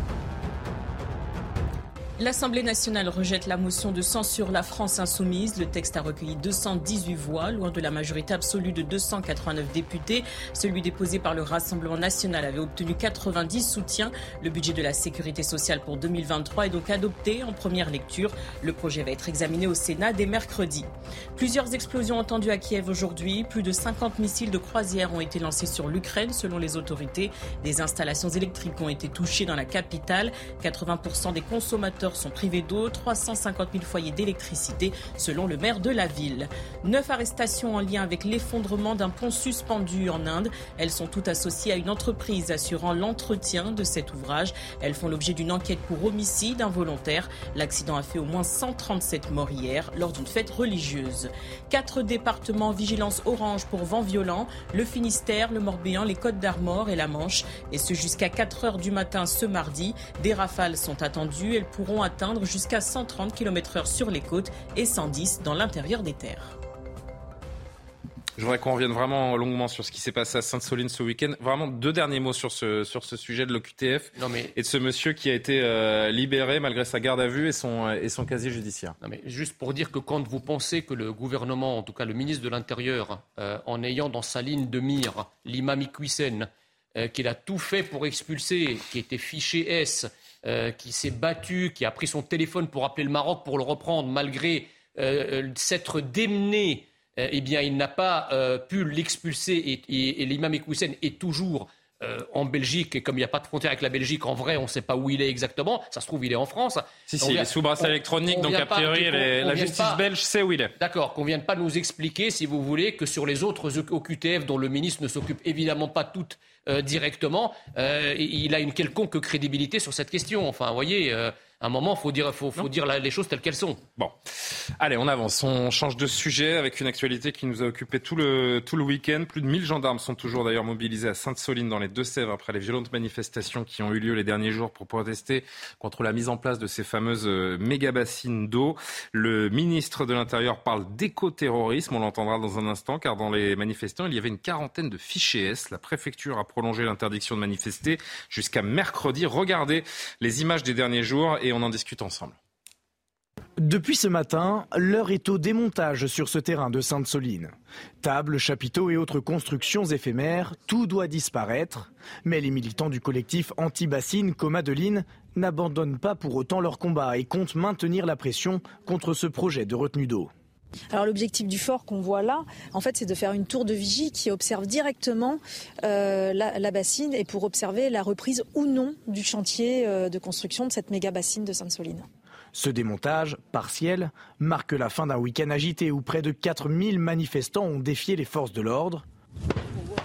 L'Assemblée nationale rejette la motion de censure La France insoumise. Le texte a recueilli 218 voix, loin de la majorité absolue de 289 députés. Celui déposé par le Rassemblement national avait obtenu 90 soutiens. Le budget de la sécurité sociale pour 2023 est donc adopté en première lecture. Le projet va être examiné au Sénat dès mercredi. Plusieurs explosions entendues à Kiev aujourd'hui. Plus de 50 missiles de croisière ont été lancés sur l'Ukraine selon les autorités. Des installations électriques ont été touchées dans la capitale. 80% des consommateurs sont privés d'eau, 350 000 foyers d'électricité selon le maire de la ville. Neuf arrestations en lien avec l'effondrement d'un pont suspendu en Inde. Elles sont toutes associées à une entreprise assurant l'entretien de cet ouvrage. Elles font l'objet d'une enquête pour homicide involontaire. L'accident a fait au moins 137 morts hier lors d'une fête religieuse. Quatre départements vigilance orange pour vent violent, le Finistère, le Morbihan, les Côtes d'Armor et la Manche. Et ce jusqu'à 4 heures du matin ce mardi. Des rafales sont attendues. Elles pourront atteindre jusqu'à 130 km/h sur les côtes et 110 dans l'intérieur des terres. Je voudrais qu'on revienne vraiment longuement sur ce qui s'est passé à Sainte-Soline ce week-end. Vraiment deux derniers mots sur ce, sur ce sujet de l'OQTF et de ce monsieur qui a été euh, libéré malgré sa garde à vue et son, et son casier judiciaire. Non mais juste pour dire que quand vous pensez que le gouvernement, en tout cas le ministre de l'Intérieur, euh, en ayant dans sa ligne de mire l'imam Iqwisen, euh, qu'il a tout fait pour expulser, qui était fiché S, qui s'est battu, qui a pris son téléphone pour appeler le Maroc pour le reprendre malgré s'être démené euh, eh bien, il n'a pas euh, pu l'expulser et, l'imam Ekoussen est toujours euh, en Belgique, et comme il n'y a pas de frontière avec la Belgique, en vrai, on ne sait pas où il est exactement. Ça se trouve, il est en France. Si, si, il est sous électronique, donc a priori, la justice belge sait où il est. D'accord, qu'on ne vienne pas nous expliquer, si vous voulez, que sur les autres OQTF, dont le ministre ne s'occupe évidemment pas toutes directement, il a une quelconque crédibilité sur cette question. Enfin, vous voyez un moment, il faut dire, faut, faut dire les choses telles qu'elles sont. Bon, allez, on avance. On change de sujet avec une actualité qui nous a occupé tout le, tout le week-end. Plus de 1000 gendarmes sont toujours d'ailleurs mobilisés à Sainte-Soline dans les Deux-Sèvres après les violentes manifestations qui ont eu lieu les derniers jours pour protester contre la mise en place de ces fameuses euh, méga-bassines d'eau. Le ministre de l'Intérieur parle d'écoterrorisme, on l'entendra dans un instant, car dans les manifestants, il y avait une quarantaine de fichiers S. La préfecture a prolongé l'interdiction de manifester jusqu'à mercredi. Regardez les images des derniers jours et on en discute ensemble. Depuis ce matin, l'heure est au démontage sur ce terrain de Sainte-Soline. Tables, chapiteaux et autres constructions éphémères, tout doit disparaître. Mais les militants du collectif anti-bassine comme Adeline n'abandonnent pas pour autant leur combat et comptent maintenir la pression contre ce projet de retenue d'eau. Alors l'objectif du fort qu'on voit là, en fait, c'est de faire une tour de vigie qui observe directement euh, la, bassine et pour observer la reprise ou non du chantier euh, de construction de cette méga bassine de Sainte-Soline. Ce démontage, partiel, marque la fin d'un week-end agité où près de 4000 manifestants ont défié les forces de l'ordre.